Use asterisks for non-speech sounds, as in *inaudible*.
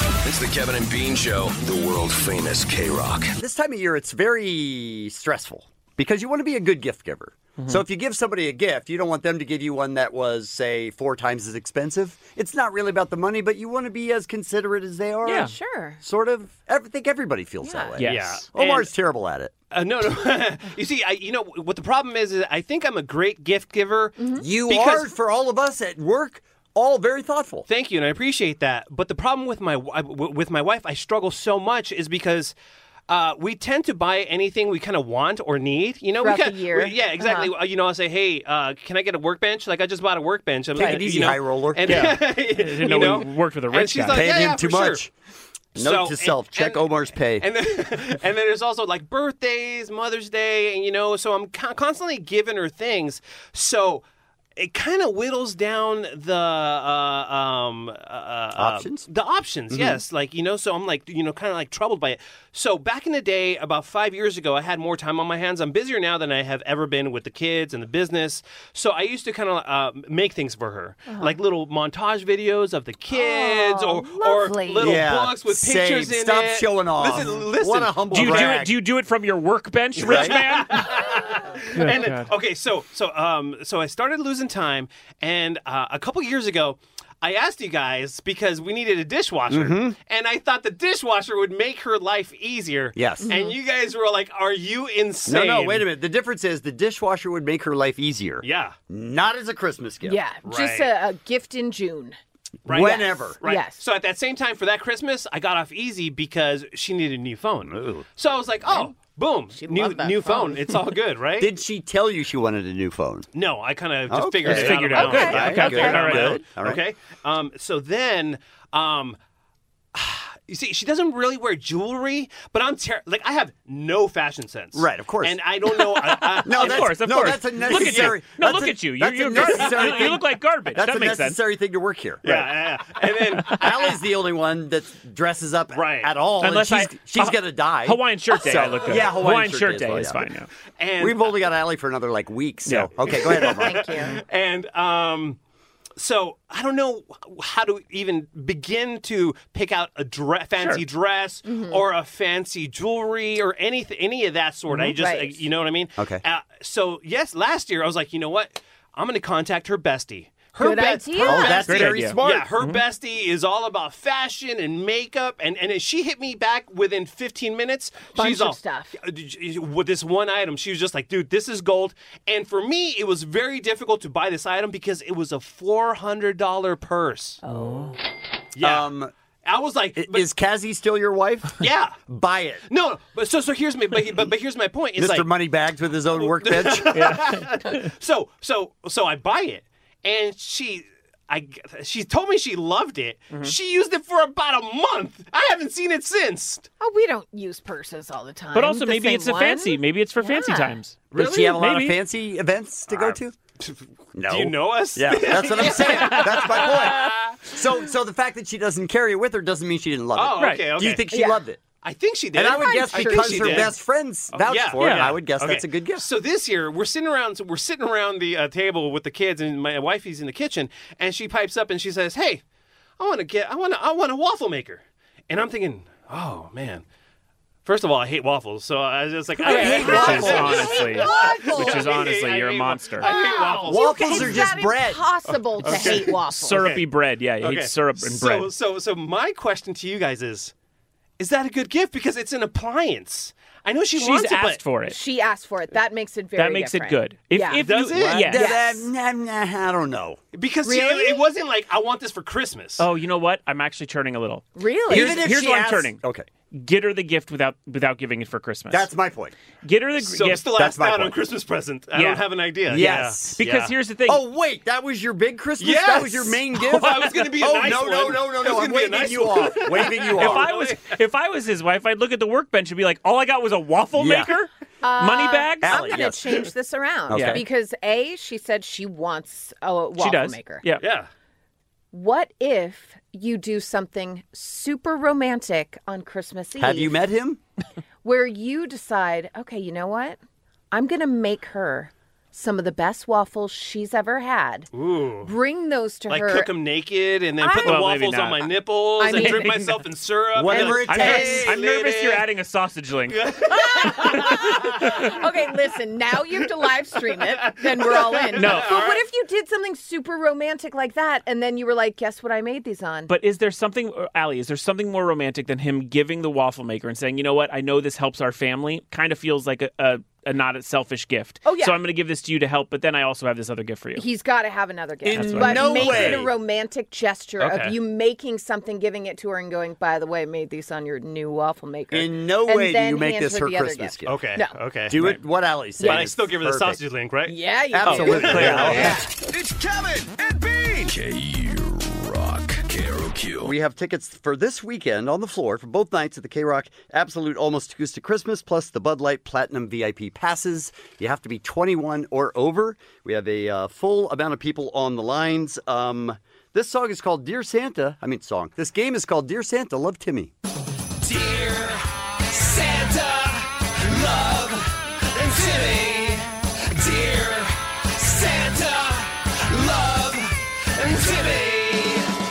It's the Kevin and Bean Show, the world famous K Rock. This time of year, it's very stressful because you want to be a good gift giver. So if you give somebody a gift, you don't want them to give you one that was, say, four times as expensive. It's not really about the money, but you want to be as considerate as they are. Yeah. Sure. Sort of. I think everybody feels that way. Yes. Yeah. Omar's And- terrible at it. Uh, no, no. *laughs* you see, I, you know what the problem is, is I think I'm a great gift giver. Mm-hmm. You because- are, for all of us at work, all very thoughtful. Thank you, and I appreciate that. But the problem with my wi- w- with my wife, I struggle so much, is because. uh, we tend to buy anything we kind of want or need. You know, Throughout we the kinda, year. we- yeah, exactly. Uh-huh. Uh, You know, I'll say, hey, uh, can I get a workbench? Like I just bought a workbench. I'm Take like, it you easy, know, high roller. And, Yeah. *laughs* yeah. Didn't you know know, we worked with a and rich she's guy. Like, Paid yeah, him yeah, too for sure." much. Note to and- self: check Omar's pay. and then, and then there's also like birthdays, Mother's Day, and you know, so I'm con- constantly giving her things. So it kind of whittles down the uh, um, uh, uh, Options? The options, Mhm. yes. Like you know, so I'm like you know, kind of like troubled by it. So back in the day, about five years ago, I had more time on my hands. I'm busier now than I have ever been with the kids and the business. So I used to kind of uh, make things for her, Uh-huh. like little montage videos of the kids, or or lovely. little Yeah, books with save. pictures in Stop it. showing off. Listen, listen. What a humble Do you do brag. it- do you do it from your workbench, rich *laughs* *laughs* man? Good and God. okay, so so um so I started losing time, and uh, a couple years ago. I asked you guys because we needed a dishwasher, Mm-hmm. Mhm. and I thought the dishwasher would make her life easier. Yes. Mm-hmm. and you guys were like, "Are you insane?" No, no, wait a minute. The difference is the dishwasher would make her life easier. Yeah. Not as a Christmas gift. Yeah, just a, a gift in June. Right? Whenever. Right. Yes. So at that same time for that Christmas, I got off easy because she needed a new phone. So I was like, oh, boom, new loved that new phone. phone. It's all *laughs* *laughs* good, right? Did she tell you she wanted a new phone? No, I kind of just Okay. figured it Just out. figured on it out. my own. Yeah, Okay, I okay, all figured it out on my right. own. All right. Okay. Um, so then, um, *sighs* you see, she doesn't really wear jewelry, but I'm ter- like I have no fashion sense. Right, of course. And I don't know. I, I, *laughs* No, I- that's- no, that's a Look at you. necessary- No, that's look a- at you. You're, that's a you're gar- necessary *laughs* you- you thing. look like garbage. That's that a makes sense. necessary thing to work here. Yeah, yeah. And then Allie's the only one that dresses up at all. Unless and I- she's, she's uh, gonna die. Hawaiian shirt day, So- I look good. Yeah, Hawaiian, Hawaiian shirt is day well, is yeah. fine, yeah. And- we've only got Allie for another like week. So *laughs* okay, go *laughs* ahead. Omar. Thank you. And um, so I don't know how to even begin to pick out a dre- Sure. fancy dress Mhm. or a fancy jewelry or anything, any of that sort. I Mhm. just, Right. uh, you know what I mean? Okay. Uh, so yes, last year I was like, you know what? I'm going to contact her bestie. Her Good best- idea. her Oh, that's bestie- very smart. Yeah, her Mhm. bestie is all about fashion and makeup, and and she hit me back within 15 minutes. Bunch she's of all, stuff. with this one item, she was just like, dude, this is gold. And for me, it was very difficult to buy this item because it was a $400 purse. Oh. Yeah. Um, I was like, is Kazzy still your wife? *laughs* Yeah. Buy it. No, but so so here's my but, but, but here's my point. It's Mr. like Moneybags with his own *laughs* *laughs* workbench. so so so I buy it, and she. I, she told me she loved it. Mm-hmm. She used it for about a month. I haven't seen it since. Oh, we don't use purses all the time. But also, The maybe same it's a one. fancy. Maybe it's for fancy Yeah. times. Does she have a lot of Maybe. fancy events to go to? No. Uh, *laughs* Do you know us? Yeah, that's what I'm *laughs* saying. that's my point. So, so the fact that she doesn't carry it with her doesn't mean she didn't love Oh, it. okay, Do you okay. think she Yeah. loved it? I think she did. And I would I'm guess sure because she her did. best friends Oh, vouched yeah, for it, yeah. I would guess Okay. that's a good gift. So this year we're sitting around we're sitting around the uh, table with the kids and my wifey's in the kitchen and she pipes up and she says, "Hey, I want to get I want to I want a waffle maker." And I'm thinking, "Oh, man. First of all, I hate waffles, so I was just like, I, Which hate is waffles. *laughs* honestly- which is honestly, I you're a hate wa- monster. I hate Wow. waffles. Waffles You are guys- just It's bread. impossible to Okay. hate waffles. *laughs* Syrupy bread. Yeah, you Okay. hate syrup and so, bread. So, so my question to you guys is: Is that a good gift? Because it's an appliance. I know she She's wants it, asked but- for it. She asked for it. That makes it very. That makes it different. good. If- yeah. if Does you- it? What? Yes. Yes. I don't know. Because see, Really? it wasn't like I want this for Christmas. Oh, you know what? I'm actually turning a little. Really? Here's, Even if here's she what asks- I'm turning. Okay. Get her the gift without without giving it for Christmas. That's my point. Get her the So gift. I'm still asked out on Christmas present. I Yeah. don't have an idea. Yes. Yeah. Because Yeah. here's the thing. Oh wait, that was your big Christmas. Yes! That was your main gift. *laughs* Oh, I was gonna be a oh, nice no, one. no, no, no, I was no! gonna I'm be a waving nice you one. off. Waving you if off. I was if I was his wife, I'd look at the workbench and be like, all I got was a waffle Yeah. maker, Uh, money bags. I'm going to change this around Okay. because a she said she wants a waffle She does. maker. Yeah. Yeah. What if you do something super romantic on Christmas Eve? Have you met him? Where you decide, okay, you know what? I'm going to make her some of the best waffles she's ever had. Ooh. Bring those to Like her. cook them naked and then put I- the Well, maybe waffles on my not. nipples I and mean- drip myself in syrup. Whatever and it be like, takes. "Hey, I'm nervous lady." you're adding a sausage link. *laughs* okay, listen. Now you have to live stream it. Then we're all in. No. But what if you did something super romantic like that, and then you were like, "Guess what? I made these on." But is there something, or, Ali? Is there something more romantic than him giving the waffle maker and saying, "You know what? I know this helps our family." Kind of feels like a, a a not a selfish gift. Oh, yeah. So I'm going to give this to you to help, but then I also have this other gift for you. He's got to have another gift. In but no make way. it a romantic gesture Okay. of you making something, giving it to her, and going, by the way, I made these on your new waffle maker. In no And way do then you make hands this her the other Christmas gift. Okay, No. okay. Do Right. it what Ali said. But I It's still give her the perfect. sausage link, right? Yeah, you Absolutely. do. It's Kevin and Bean. K Rock. K R O Q. We have tickets for this weekend on the floor for both nights at the K Rock Absolute Almost Acoustic Christmas, plus the Bud Light Platinum VIP passes. You have to be 21 or over. We have a uh, full amount of people on the lines. Um, this song is called Dear Santa. I mean, song. This game is called Dear Santa, Love Timmy. Dear Santa, love and Timmy. Dear Santa, love and Timmy.